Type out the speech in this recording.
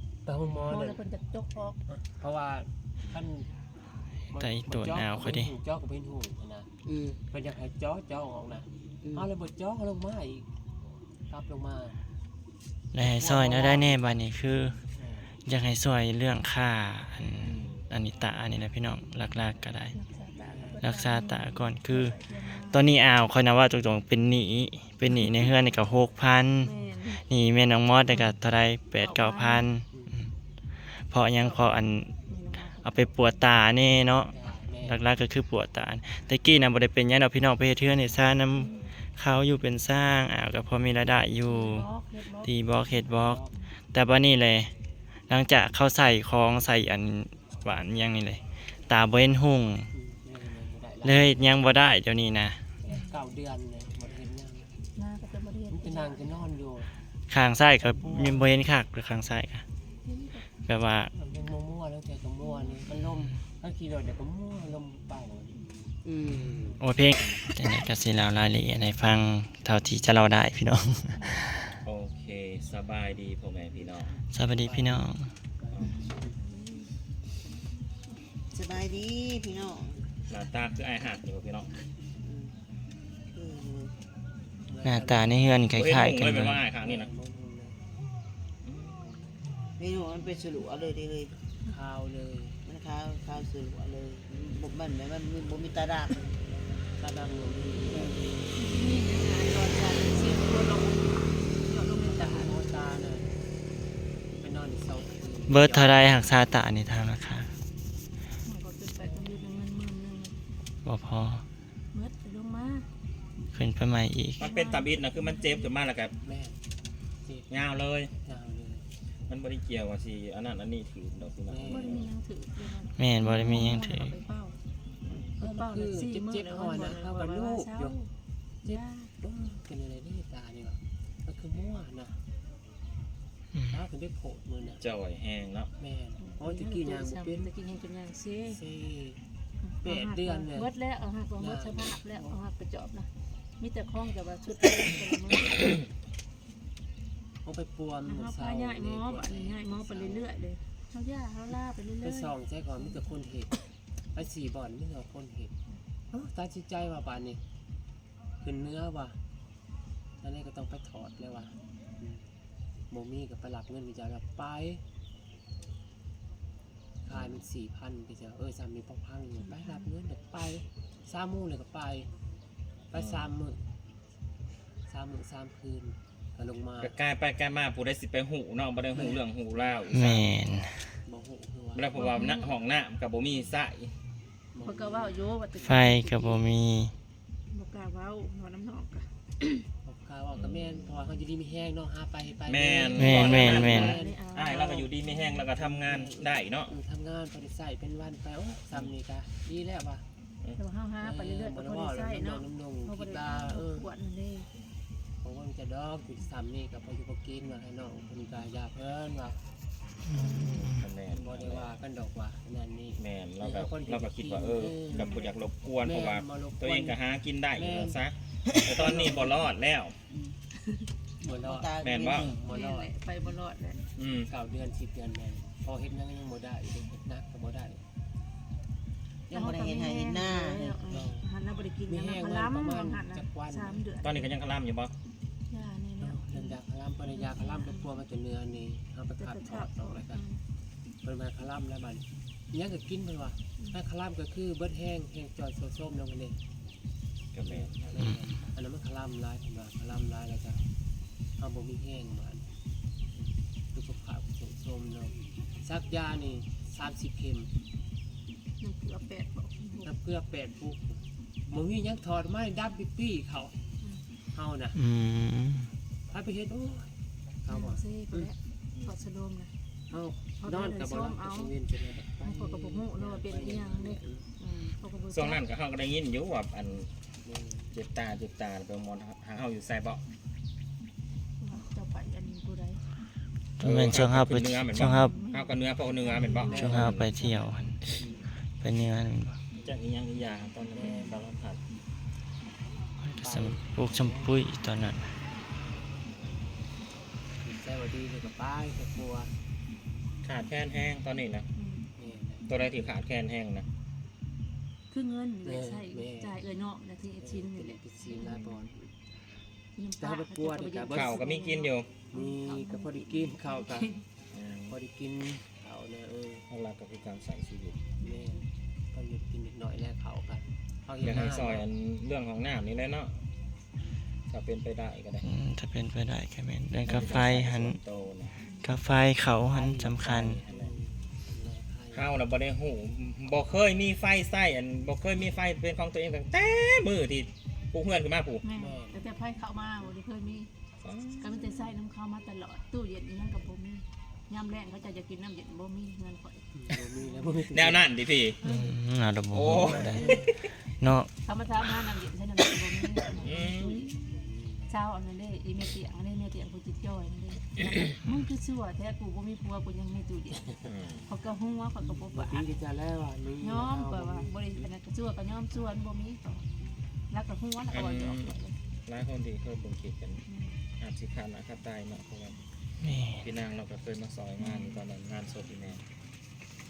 แต่ห้องหมอมองเนี่แล้วยเพิ่นจะจกออกเพราะว่าท่านใจตัวหนาวเขาดิเจ้าก็เป็นหูนะอืมเป็นอยากให้เจ้าเจ้าออกนะอืมเอาเลยบดเจ้าลงมาอีกครับลงมา ๆและให้ซอยเนาะได้แน่บัดนี้คือ อยากให้ซอยเรื่องค่าอันอันนี้ตาอันนี้นะพี่น้องหลักๆก็ได้ รักษาตาก่อนคือ ตอนนี้อ้าวคอยนะว่าตรงๆเป็นหนีเป็นหนีในเฮือนนี่ก็หกพันหนีแม่น้องมอดนี่ก็เท่าไรแปดเก้าพันเพราะยังพออันเอาไปปวดตาแน่เนาะหลักๆก็คือปวดตาแต่กี้นะบ่ได้เป็นหยังดอกพี่น้องไปเฮ็ดเทือนนี่ซ่าน้ำ เขาอยู่เป็นสร้างอ้าวก็พอมีรายได้อยู่บล็อกเฮ็ดบล็อกตีบล็อกเฮ็ดบล็อก แต่บัดนี้เลยหลังจากเขาใส่ของใส่อันหวานอิหยังนี่เลย ตาบ่เห็นหุ่งเลยยังบ่ได้เดี๋ยวนี้นะเก้าเดือนเลยหมดเห็นยังหน้าก็จะบ่ได้เฮ็ดมันจะนั่งจะนอนอยู่ข้างซ้ายก็ยังบ่เห็นคักหรือข้างซ้ายก็แบบว่ามันเป็นมั่วๆแล้วแต่ก็มั่วนี่มันลมถ้าขี่รถเดี๋ยวก็มั่วลมเป่าอืม โอ้เพลงจังได๋ก็สิเล่ารายละเอียดให้ฟังเท่าที่จะเล่าได้พี่น้อง โอเคสบายดีพ่อแม่พี่น้องสวัสดีพี่น้อง สบายดีพี่น้องหน้าตาคือไอหักอยู่พี่น้องอืมหน้าตาในเฮือนคล้ายๆกันเลยเป็นเลว่ายไอครั้งนี้นะพี่น้องมันเป็นสลัวเลยดีเลยข้าวเลยมัน ข้าวข้าวสลัวเลยบ่มันแม่มันบ่มีตาดาบตาดำหนูดีมีปัญหาตอนยาเสียตัวลงหยดลงในตาโมตาเนี่ยไปนอนอีกสองคืนเบิร์ดเท่าไรหักซาตานี่ทางราคามันก็ขึ้นไปก็มีเงินหมื่นหนึงบ่พอ เมื่อลงมาขึ้นไปใหม่อีก มันเป็นตาบิดนะคือมันเจ็บขึ้นมากแล้วกับแม่เจ็บยาวเลยยาวเลย มันบริเกี่ยวว่าสิอันนั้นอันนี้ถือดอกพี่น้องบ่ได้มีหยังถืออยู่นั่นแม่นบ่ได้มีหยังถือไปเป้าไปเป้าน่ะสี่มื้อแล้ววันวันเอากับลูกอยู่ย่าต้องเป็นอะไรนี่ตาเนี่ยวะมันคือมั่วนะอืม ตาถึงได้โผล่มือน่ะจ่อยแห้งเนาะแม่โอ้ยตะกี้ยางบ่เป็นตะกี้ยังเป็นยางเซ่เซ่แปดเดือนเลยเบิดแล้วเอาหักว่าเบิดสภาพแล้วเอาหักกระจอบนะมีแต่คล้องกับว่าชุดแต่ละมื้อ เขาไปปวมหมดเอาเศพาร้าย้ายหมอบัดนี้ย้ายหมอไปเรื่อยๆเลยเขาย่าเขาล่าไปเรื่อยๆไปส่องใจก่อนมีแต่คนเห็ดไปสี่บ่อนมีแต่คนเห็ดเอ้าตาจิตใจว่าปานนี้ขึ้นเนื้อว่ะนั่นนี่ก็ต้องไปถอดเลยว่ะอืมโมมี่กับไปหลับเงินมีจาแบบไปขายมันสี่พันก็จะเออสามมีพอพังอยู่ไปรับเงินเดี๋ยวไปสามโมู่เลยก็ไป ไปสามมื้อสามมื้อสามคืน ก็ลงมาก็กลายไปกลายมาผู้ได้สิไปหูเนาะบ่ได้หูเรื่องหูเล่าวอีกแม่นบ่ฮู้คือว่าบ่ได้เพราะว่าณห้องน้ำกับบ่มีสระเพิ่นก็เว้าอยู่ว่าตึกไฟก็บ่มีบ่กล้าเว้าหัวน้ำนอกก็ผมกล่าวว่าก็แม่นเพราะว่าเขาอยู่ดีมีแห้งเนาะหาไปไปแม่นแม่นแม่นแม่นอ้ายเราก็อยู่ดีไม่แห้งแล้วก็ทำงานได้เนาะ อืมทำงานพอได้ใส่เป็นวันไปโอ้ซ้ำนี่ก็ดีแล้วว่ะแต่ว่าเฮาหาไปเรื่อยๆก็บ่บ่ได้ได้ว่าใช้น้ำนเนาะงน้ำนงเฮาบ่คิดได้ว่าเออขวดนั่นเด้ ผมว่ามันจะดอกอยู่ซ้ำนี่ก็พออยู่พอกินว่าให้น้องเพิ่นก็อยาเพิ่นว่าแม่นบ่ได้ว่ากันดอกว่านั่นนี่แม่นเราก็เราก็คิดว่าเออกับบ่อยากรบกวนเพราะว่า ตัวเองก็หากินได้อยู่แล้วซะแต่ตอนนี้บ่รอดแล้วบ่รอดแม่นบ่บ่รอดไปบ่รอดแล้วอืมเก้าเดือน10เดือนแม่นพอเฮ็ดหยังยังบ่ได้เฮ็ดนักก็บ่ได้ยังบ่ได้เห็นให้เห็นหน้าหันแล้วบ่ได้กินยังแห้าลัมประมาณหันจักวันสามเดือนตอนนี้ก็ยังคลำอยู่บ่ ยาคลั่มปริยาคลั่มเป็นตัวมาจากเนื้อนี่เอาไปจะขัดจะถชออบดออกแล้วกันเป็นมาคลั่มแล้วมันยังก็กินเพิ่นว่าถ้าคลั่มก็คือเบิดแห้งแห้งจอยโซส้มลงกันนี่ก็แม่นอันนั้นมันคลั่มลายเพิ่นว่าคลั่มลายแล้วก็เอาบ่มีแห้งมันสุขภาพโซส้มเนาะซักยานี่30เข็มน้ำเกลือแปดบอกน้ำเกลือ8ปุกบ่มีหยังถอดไม้ดับปิ๊ปี้เขาเฮาน่ะอืม พาไปเฮ็ดโอ้ยเขาบ่เซ่ไปแล้วถอดสะดมนะเฮานอนกับบ่หลับกับกังเวนเป็นอะไรบางคนก็บอกฮู้เนาะเป็นอีหยังเด้อืมเขาก็บ่ช่วงนั้นก็เฮาก็ได้ยินอยู่ว่าอันเจ็บตาเจ็บตาไปหมอนหาเฮาอยู่ใส่เบาะเจ้าไปอันนี้ผู้ใดม่นช่วงเฮาไปช่วงเฮาเฮาก็เนื้อพวกเนื้อเป็นบ่ช่วงเฮาไปเที่ยวหั่นไปเนื้อนั่นบ่จักอีหยังอีหยาตอนนั้นสารพัดสมปลูกชมปุ้ยตอนนั้น ใจว่าดีเลยกับป้ายกับกลัวขาดแคลนแห้งตอนนี้นะอืมนี่ตัวใดที่ขาดแคลนแห้งนะคือเงินนี่แหละใช่จ่ายเอ้ยเนาะนะที่ชิ้นนี่แหละติดซีนลายบอลน้ำแต่ถ้าไปกลัวเดี๋ยวก็ข้าวก็มีกินอยู่มีก็พอดีกินข้าวกับพอดีกินข้าวเนี่ยเออหลักๆก็คือการใส่ชีวิตแม่ก็หยุดกินนิดหน่อยแลกเขากันเขาอเห็นยากหให้น้าซอยอันเรื่องของน้ำนี่แหละเนาะ ถ้าเป็นไปได้ก็ได้อืมถ้าเป็นไปได้ก็แม่นเรื่องกาไฟหันส่วโตนะกาไฟเขาหันสำคัญข้าวน่ะบ่ได้หูบ่เคยมีไฟใส่อันบ่เคยมีไฟเป็นของตัวเองตั้งแต่มือที่ปลูกเฮือนขึ้นมาปลูกแม่แต่แต่ไผเข้ามาบ่ได้เคยมีก็มีแต่ใส่น้ำเข้ามาตลอดตู้เย็นอีหยังก็บ่มียามแรงเขาจะจะกินน้ำเย็นบ่มีเงินข่อยบ่มีแล้วบ่มีแนวนั้นดิพี่ อืมเอาระบบโอ้ ได้เนาะเขามาถามหาน้ำเย็นใส่น้ำเย็นบ่มีอืม เช้าอันนั้นเด้อีเมเตียงอันนี้เมเตียงกูจิตจ้อยนั่นเด้มึงคือชั่วแท้กูบ่มีผัวกูยังมีตู้เย็นอืมเขาก็ฮู้ว่าเขาก็บ่บ่ปาปีก็จะแล้วอะนี่ยอมเปิดว่าบ่ได้อันนั้นก็ชั่วก็ยอมชั่วบ่มีต่อแล้วก็ฮู้ว่าแล้วก็บ่ยอมหลายคนที่เคยปลูกคิดกันอาจสิขาดอาคาตายเนาะเพราะว่านี่พี่นางเราก็เคยมาซอยงานตอนนั้นงานศพอีแม่